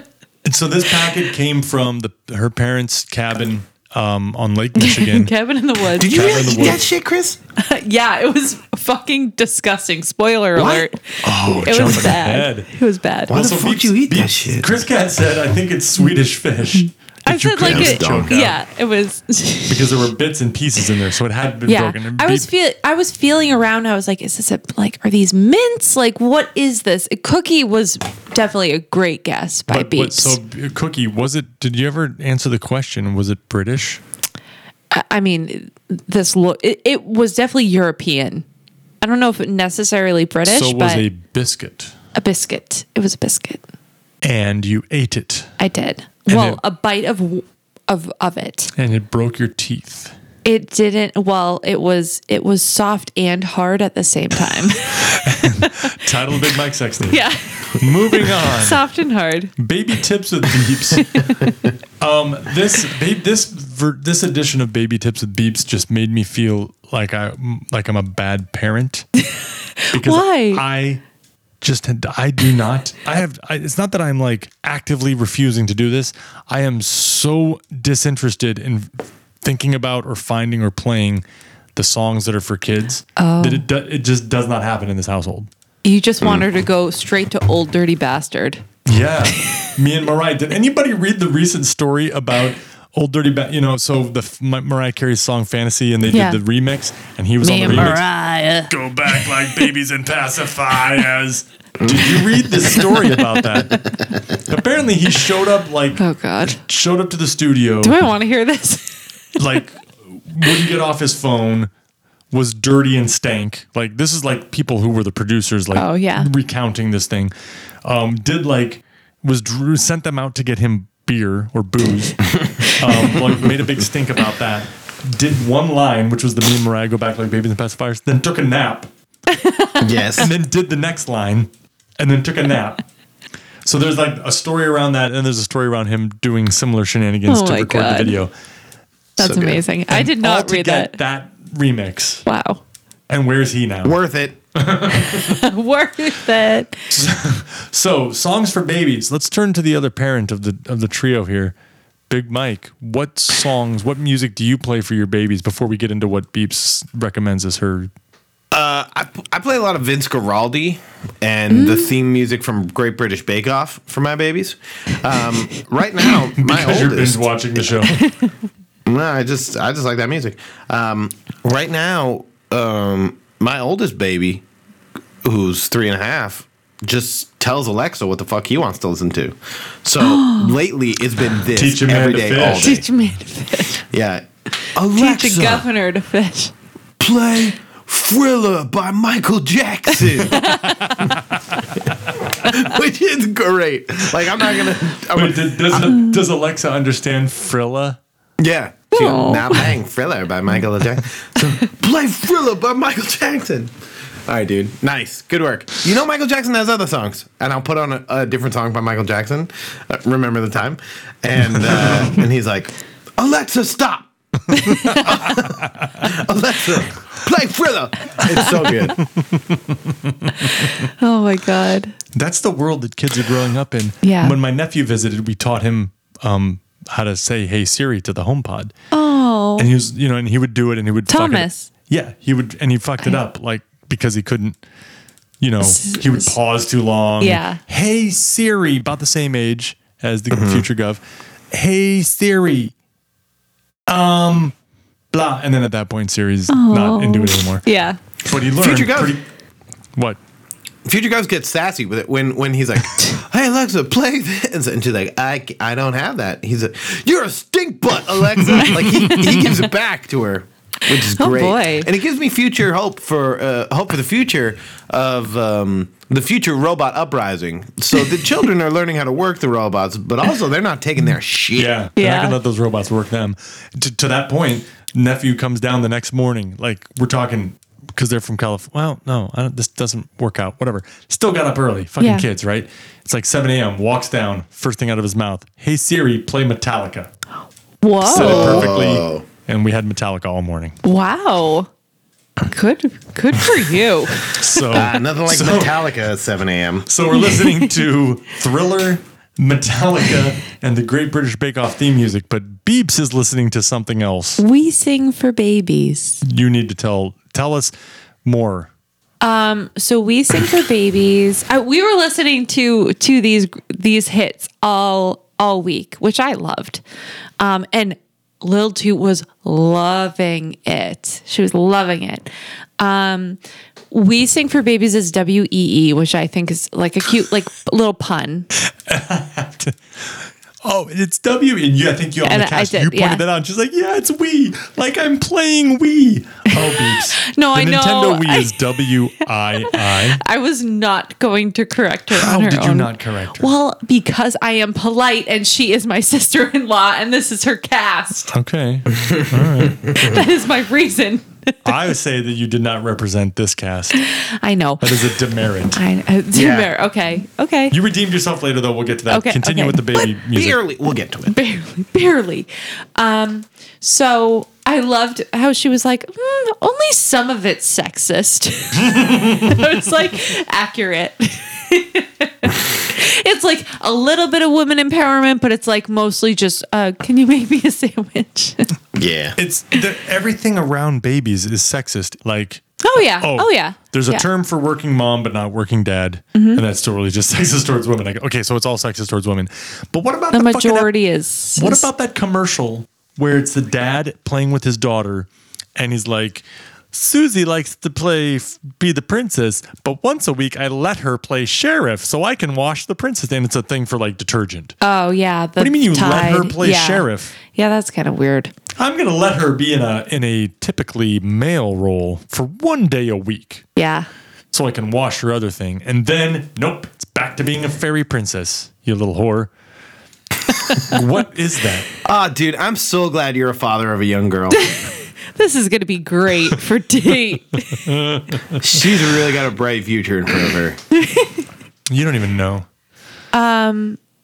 And so this packet came from the her parents' cabin um, on Lake Michigan. cabin in the woods did you Cabin really in the eat woods. that shit, Chris? yeah it was fucking disgusting spoiler What? alert Oh, it was jumping bad ahead. it was bad Why the fuck you eat that shit? Chris Cat said, "I think it's Swedish fish." I Did you said like cramp it. dunk? Yeah, it was. because there were bits and pieces in there, so it had been yeah, broken. I was feel. I was feeling around. I was like, is this a like? Are these mints? Like, what is this? A cookie was definitely a great guess by but, but Beeps. so Cookie, was it? Did you ever answer the question? Was it British? I mean, this look. It, it was definitely European. I don't know if it necessarily British, so it was but a a-, biscuit, biscuit. It was a biscuit. and you ate it, I did. And well, it- a bite of w- of of it. and it broke your teeth. It didn't. Well, it was it was soft and hard at the same time. Title of Big Mike Sexton. yeah, Moving on. soft and hard. Baby tips with beeps. um, this ba- this ver- this edition of baby tips with beeps just made me feel like I like I'm a bad parent. Because Why? I just had, I do not. I have. I, it's not that I'm like actively refusing to do this. I am so disinterested in thinking about or finding or playing the songs that are for kids that it do, it just does not happen in this household. You just want her to go straight to old dirty bastard. Yeah, me and Mariah. Did anybody read the recent story about Old Dirty Ba- You know, so the f- Ma- Mariah Carey's song "Fantasy" and they Yeah. did the remix, and he was Me on and the remix. Mariah. Go back like babies and pacifiers. Did you read the story about that? Apparently, he showed up like Oh God. showed up to the studio Do I want to hear this? like wouldn't get off his phone was dirty and stank like this is like people who were the producers like Oh, yeah. recounting this thing um did like was drew sent them out to get him beer or booze um like made a big stink about that did one line which was the meme where i go back like babies and pacifiers then took a nap Yes. then did the next line and then took a nap so there's like a story around that and there's a story around him doing similar shenanigans Oh to my record God. the video That's So good. amazing. I did all not to read get that. that remix. Wow. And where's he now? Worth it. Worth it. So songs for babies. Let's turn to the other parent of the of the trio here, Big Mike. What songs? What music do you play for your babies? Before we get into what Beeps recommends as her I, I play a lot of Vince Guaraldi and the theme music from Great British Bake Off for my babies. Um, right now, my because you're binge oldest. watching the show. No, I just I just like that music. Um, right now, um, my oldest baby, who's three and a half, just tells Alexa what the fuck he wants to listen to. So lately, it's been this Teach a man every to day, all fish. day. Teach me to fish. Yeah, Teach a Alexa, governor to fish. play Thriller by Michael Jackson. Which is great. Like I'm not gonna. I'm Wait, did- does, does Alexa understand Frilla? Yeah. She goes, now playing Thriller by Michael Jackson. Play Thriller by Michael Jackson. All right, dude. Nice. Good work. You know Michael Jackson has other songs, and I'll put on a, a different song by Michael Jackson. Uh, remember the time, and uh, and he's like, Alexa, stop. Alexa, play Thriller. It's so good. Oh my God. That's the world that kids are growing up in. Yeah. When my nephew visited, we taught him um, how to say "Hey Siri" to the HomePod. Oh. and he was you know and he would do it and he would Thomas. fuck it. yeah he would and he fucked it up like because he couldn't you know he would pause too long Yeah. hey siri about the same age as the Mm-hmm. future gov hey siri um blah and then at that point siri's not into it anymore Oh. Yeah. but he learned Future Gov. pretty what Future Ghost gets sassy with it when when he's like, "Hey Alexa, play this," and she's like, "I c- I don't have that." He's like, "You're a stink butt, Alexa." like he, he gives it back to her, which is Oh, great. boy. And it gives me future hope for uh, hope for the future of um, the future robot uprising. So the children are learning how to work the robots, but also they're not taking their shit. Yeah, they're not Yeah. gonna let those robots work them. To, to that point, nephew comes down the next morning. Like we're talking because they're from California. Well, no, I don't, this doesn't work out. Whatever. Still got up early. Fucking Yeah. kids, right? It's like 7 a.m. Walks down. First thing out of his mouth. Hey Siri, play Metallica. Whoa. Said it perfectly. And we had Metallica all morning. Wow. Good good for you. So Uh, nothing like Metallica at 7 a.m. So we're listening to Thriller, Metallica, and the Great British Bake Off theme music. But Beeps is listening to something else. we sing for babies. You need to tell tell us more. So we sing for babies. Uh, we were listening to to these these hits all all week, which I loved. Um, and Lil Toot was loving it. She was loving it. Um, we Sing for Babies is W E E, which I think is like a cute, like little pun. Oh, it's W, and you, I think you on And the I cast, did, you pointed yeah. that out. and She's like, "Yeah, it's Wii. Like I'm playing Wii." Oh, beeps. No, the I know. Nintendo Wii I- is W I I. I was not going to correct her. How on her did you own. not correct her? Well, because I am polite and she is my sister in law and this is her cast. Okay, that is my reason. I would say that you did not represent this cast. That I know. is a demerit. I, uh, Yeah. Bear, Okay. Okay. You redeemed yourself later, though. We'll get to that. Okay, Continue okay. with the baby music. Barely. We'll get to it. barely, barely. Um, so I loved how she was like, "Mm, only some of it's sexist. I was like, accurate. it's like a little bit of women empowerment, but it's like mostly just, uh, can you make me a sandwich? Yeah. It's the, everything around babies is sexist. Like, oh yeah, oh, yeah. There's a Yeah. Mm-hmm. term for working mom, but not working dad, and that's totally just sexist towards women. I go, okay, so it's all sexist towards women. But what about The the, fucking ep- majority is. What is- about that commercial where it's the dad playing with his daughter and he's like, Susie likes to play f- be the princess, but once a week I let her play sheriff so I can wash the princess. And it's a thing for like detergent. Oh yeah. The what do you mean you let her tide. play Yeah. sheriff? Yeah, that's kind of weird. I'm gonna let her be in a in a typically male role for one day a week Yeah. so I can wash her other thing. And then nope, it's back to being a fairy princess, you little whore. what is that? Ah, dude, I'm so glad you're a father of a young girl. This is gonna be great for date. She's really got a bright future in front of her. You don't even know. Um.